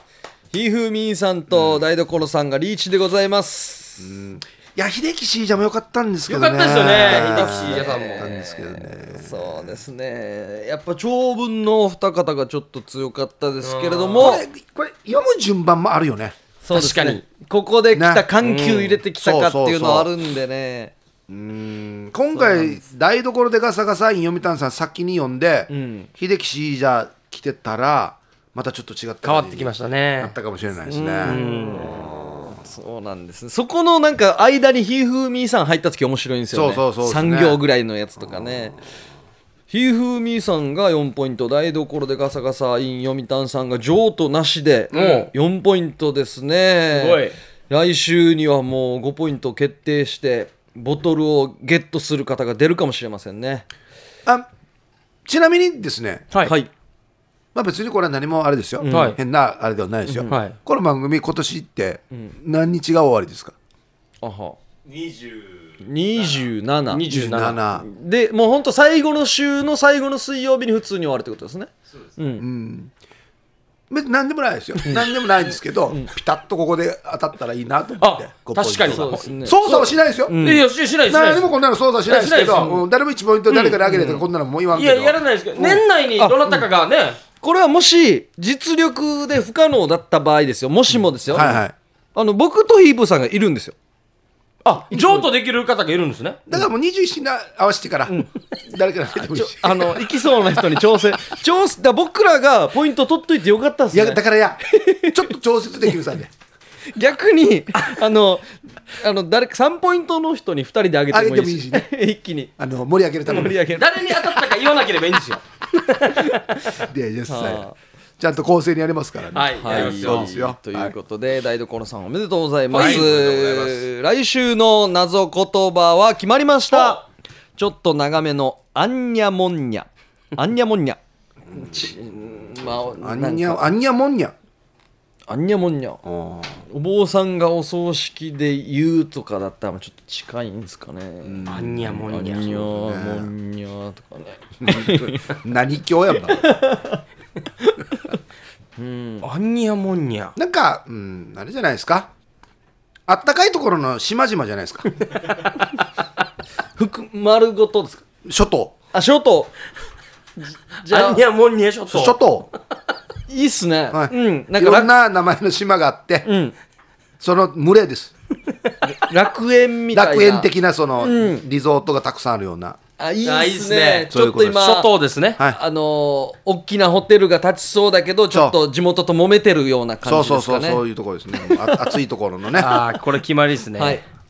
ひふみんさんと台所さんがリーチでございます、いや秀樹シージャも良かったんですけどね良かったですよね秀樹シージャさんも良かったんですけどねそうですねやっぱ長文のお二方がちょっと強かったですけれどこもれこれ読む順番もあるよねそうですね確かここで来ねた緩急入れてきたかっていうのはあうんるんでね、今回台所でガサガサイン読谷さん先に読んで、秀樹シージャ来てたらまたちょっと違った変わってきましたあっねたかもしれないですねそうなんですねそこのなんか間にひーふーみーさん入った時面白いんですよねそうそうそうですね3行ぐらいのやつとかねひーふーみーさんが4ポイント台所でガサガサイン読谷さんが譲渡なしでう4ポイントですねすごい来週にはもう5ポイント決定してボトルをゲットする方が出るかもしれませんねあちなみにですね、はいはい、まあ、別にこれは何もあれですよ、はい変なあれではないですよ、はいこの番組今年って何日が終わりですか、あは27 27 7でもうほんと最後の週の最後の水曜日に普通に終わるってことですね別に何でもないですよ何でもないんですけど、ピタッとここで当たったらいいなと思っあてこう確かにポイントすね操作はしないですよ、いやししないですしない誰でにすもこんなの操作しないですけしないど、ですうん誰も1ポイント誰かであげれとか、こんなのもう言わんいけどややらないですけど年内にどなたかがねこれはもし実力で不可能だった場合ですよもしもですよ、はいはいあの僕とヒープーさんがいるんですよあ譲渡できる方がいるんですねだからもう27な合わせてから、誰からでもいいしあの行きそうな人に調 整調整だから僕らがポイント取っといてよかったっいすやだねからやちょっと調節できるさね逆にあのあの誰か3ポイントの人に2人であげてもいいしあ げ一気にあの盛り上げるため盛にり上げる誰に当たったか言わなければいいんですよで実際はあちゃんと構成にやりますからね、はいやりますよそうですよということで、台所さんおめでとうございます,、はいおめでとうご来週の謎言葉は決まりましたちょっと長めのアンニャモンニャアンニャモンニャちまああなんにんゃあんにゃもん にゃアンニャモンニャうんお坊さんがお葬式で言うとかだったらちょっと近いんですかね、あんにゃもアンんニにゃャモンニャとかね何教やんなあんにゃもんにゃなんか、うん、あれじゃないですか。あったかいところの島々じゃな いですか。ふく丸ごとですか諸島。あショート じゃああんにゃもんにゃ諸諸島島。いいっすね、はい。うんなんいかろ楽んな名前の島があって、うんその群れです。楽園みたいな楽園的なその、リゾートがたくさんあるような。あいいあいいでっすすねねちょっと今諸島ですねはいあのー大きなホテルが立ちそうだけどちょっと地元と揉めてるようなそ感うじそでうすそかう、ねそういうところですね。あ暑いとこ ろのね。ああこれ決まりですねはい